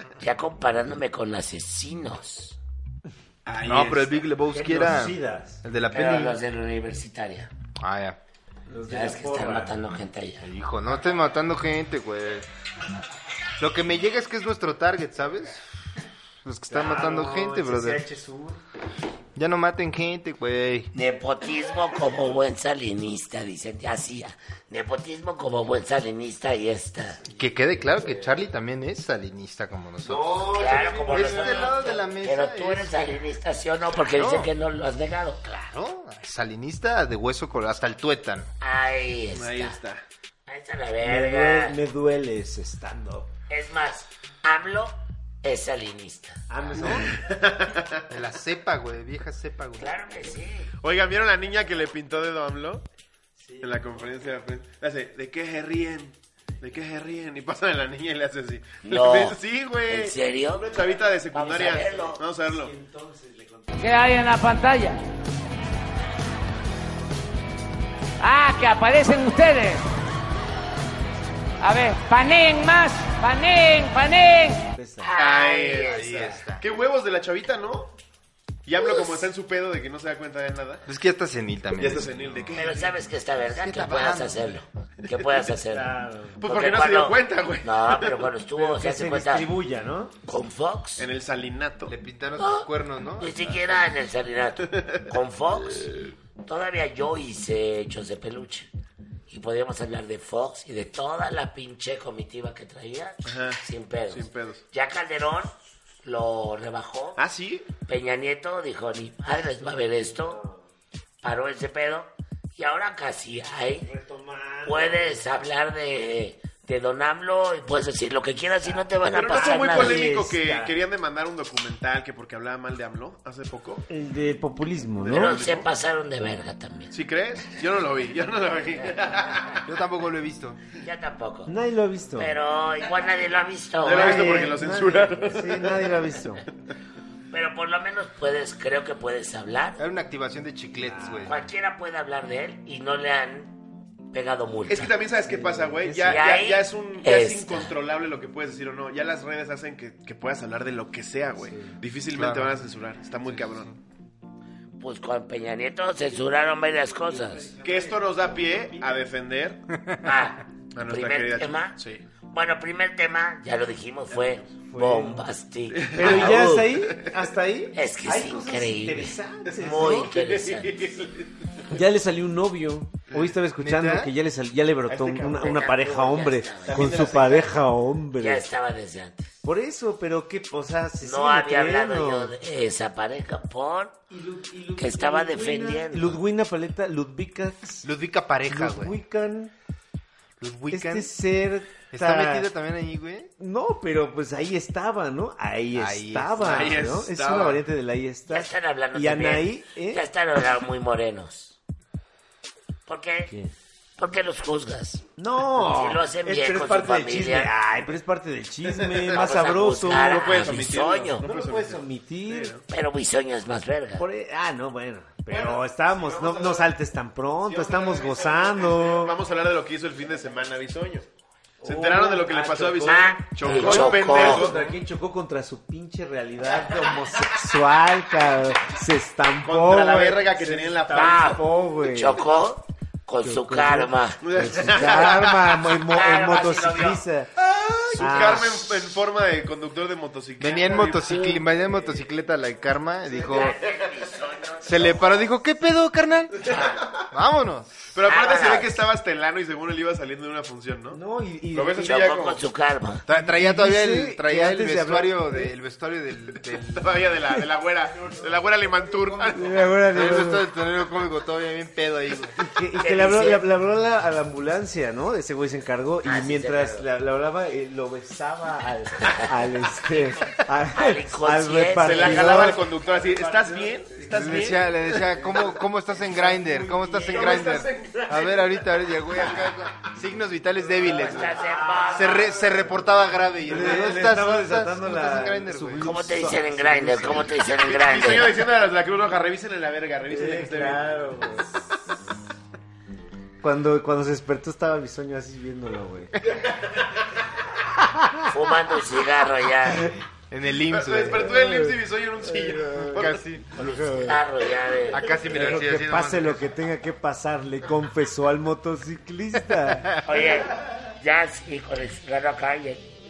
Ya comparándome con asesinos. No, pero el Big Lebowski era Genocidas. el de la Pero peli. los de la universitaria. Ah, ya. Los de Ya la es que están porra. matando gente allá. Hijo, no estés matando gente, güey. Lo que me llega es que es nuestro target, ¿sabes? Los que están Ah, matando gente, brother. CCH Sur. Ya no maten gente, güey. Nepotismo como buen salinista, dicen. Ya sí, ya. Nepotismo como buen salinista y esta. Que quede claro que Charlie también es salinista como nosotros. Claro, como de los este otros. lado de la mesa Pero tú es- eres salinista, ¿sí o no? Porque No. dice que no lo has negado. Claro. No, salinista de hueso colorado, hasta el tuétano. Ahí está. Ahí está. Ahí está la Me verga. duele- me dueles estando. Es más, AMLO es salinista. Ah, De la cepa, güey, vieja cepa, güey. Claro que sí. Oigan, ¿vieron la niña que le pintó dedo a AMLO? En la conferencia de prensa. Le hace, ¿de qué se ríen? ¿De qué se ríen? Y pasa de la niña y le hace así. No. Sí, güey. ¿En serio? Una chavita de secundaria. Vamos a verlo. Vamos a verlo. ¿Qué hay en la pantalla? Ah, que aparecen ustedes. A ver, panen más, panen, panen. Ahí Ahí está. Qué huevos de la chavita, ¿no? Y hablo como está en su pedo de que no se da cuenta de nada. Es que ya está senil también. Ya está senil de qué. Pero sabes que está verga que puedas hacerlo. Que puedas hacerlo. Pues porque no se dio cuenta, güey. No, pero cuando estuvo, Pero se que hace se cuenta distribuya, ¿no? con Fox. En el salinato. Le pintaron Ah. sus cuernos, ¿no? Ni siquiera en el salinato. Con Fox, todavía yo hice hechos de peluche. Y podíamos hablar de Fox y de toda la pinche comitiva que traía Ajá, sin pedos. sin pedos. Ya Calderón lo rebajó. Ah, sí. Peña Nieto dijo, ni madres va a ver esto. Paró ese pedo. Y ahora casi hay. Puedes hablar de, de Don AMLO y puedes decir lo que quieras y no te van a Pero no pasar fue muy nada. polémico que Está. querían demandar un documental que porque hablaba mal de AMLO hace poco. El de populismo, ¿no? Pero se pasaron de verga también. ¿Sí crees? Yo no lo vi, yo no lo vi. Yo tampoco lo he visto. Ya tampoco. Nadie lo ha visto. Pero igual nadie lo ha visto. Nadie lo ha güey. visto porque lo Nadie- censuraron. Sí, nadie lo ha visto. Pero por lo menos puedes, creo que puedes hablar. Era una activación de chicletes, güey. Cualquiera puede hablar de él y no le han pegado multa. Es que también sabes qué pasa, güey. Sí, Ya, ya, ahí ya es un ya es está. incontrolable lo que puedes decir o no. Ya las redes hacen que, que puedas hablar de lo que sea, güey. Difícilmente Claro. van a censurar. Está muy cabrón. Pues con Peña Nieto censuraron varias cosas. Que esto nos da pie a defender Ah, a nuestra primer querida. tema. Sí. Bueno, primer tema, ya lo dijimos, fue bombastic. Pero ya hasta ahí, hasta ahí. Es que hay es cosas increíble. interesantes, ¿no? Muy interesante. Ya le salió un novio. Hoy estaba escuchando ¿Neta? que ya le, sal- ya le brotó un- una, una pareja hombre Ya está. con su pareja hombre. Ya estaba desde antes. Por eso, pero qué, o sea, se No sigue había creyendo. hablado yo de esa pareja por que estaba defendiendo. Ludwina Paleta, Ludvicax, Ludvica pareja, güey. Ludwican, Ludvican. este ser ¿Está tan- metida también ahí, güey? No, pero pues ahí estaba, ¿no? Ahí, Ahí estaba, está. Ahí ¿no? Es estaba. una variante del ahí está. Ya están hablando Y también. Anaí, ¿eh? Ya están hablando muy morenos. ¿Por qué? ¿Por qué los juzgas? No, Si lo hacen es, bien pero con es su parte del familia. chisme. Ay, pero es parte del chisme, más Vamos a sabroso. juzgar No a puedes, omitir. Bisoño. no lo puedes omitir. Pero Bisoño es más verga. Por e- ah, no, bueno. Pero estamos, no, no saltes tan pronto, estamos gozando. Vamos a hablar de lo que hizo el fin de semana Bisoño. ¿Se enteraron de lo que le Ah, pasó a chocó. Bisoño? Oh, Ah, Chocó, chocó. el pendejo. ¿Contra quién chocó? Contra su pinche realidad homosexual, cabrón. Se estampó. Contra la güey. verga que tenía en la Está- panza. Ah, chocó, güey. Chocó con su Chocó. karma. Su karma, mo- en mo- en Karma, sí lo motociclista. Su Ah. Carmen en forma de conductor de motocicleta. Venía en Y motocicleta, ¡pum! venía en motocicleta la Karma, dijo, se le paró, dijo, ¿qué pedo, carnal? Vámonos. Pero Ah, aparte se Vámonos. ve que estaba hasta el ano y según él iba saliendo de una función, ¿no? No, y, y- Lo ves así ya Chocó como con su karma. Tra- traía todavía el, Dice traía que el antes de hablar- vestuario, de- el vestuario del, del- todavía de la, de la güera, de la güera Limantur. Me traía acuerdo de- el vestuario del tonero cómico todavía bien pedo ahí, güey. que, y ¿Qué que le habló, dice? le- le habló a, la, a la ambulancia, ¿no? Ese güey se encargó Ah, sí, y se mientras encargó. la- le hablaba, eh, lo besaba al, al, este, al, inconsciente. Se la repartidor. jalaba el conductor así, ¿estás bien? ¿Estás Le bien? decía, le decía, ¿cómo, cómo estás en Grinder? ¿Cómo estás en ¿Cómo estás Grinder? A ver, ahorita, ahorita, y el güey, acá, con signos vitales débiles. güey. Estás en paz. Se, re- se reportaba grave y el güey, Le- ¿dónde le estás? estaba ¿Dónde estás? desatando ¿Dónde estás en la- Grindr, su güey? ¿Cómo te dicen en Grindr? ¿Cómo te dicen en Bisoño Grindr? diciendo a los de la Cruz Roja, revísenle la verga, revísenle que esté bien". Claro, güey. Cuando, cuando se despertó estaba Bisoño así viéndolo, güey. Fumando un cigarro ya. En el Pero IMSS, Se güey. despertó el Lips y Bisoño en un sillón. Casi. Cigarro ya de... Acá sí me Pero lo que pase lo que tenga que pasar, le confesó al motociclista. Oye, ya y con el cigarro acá y el,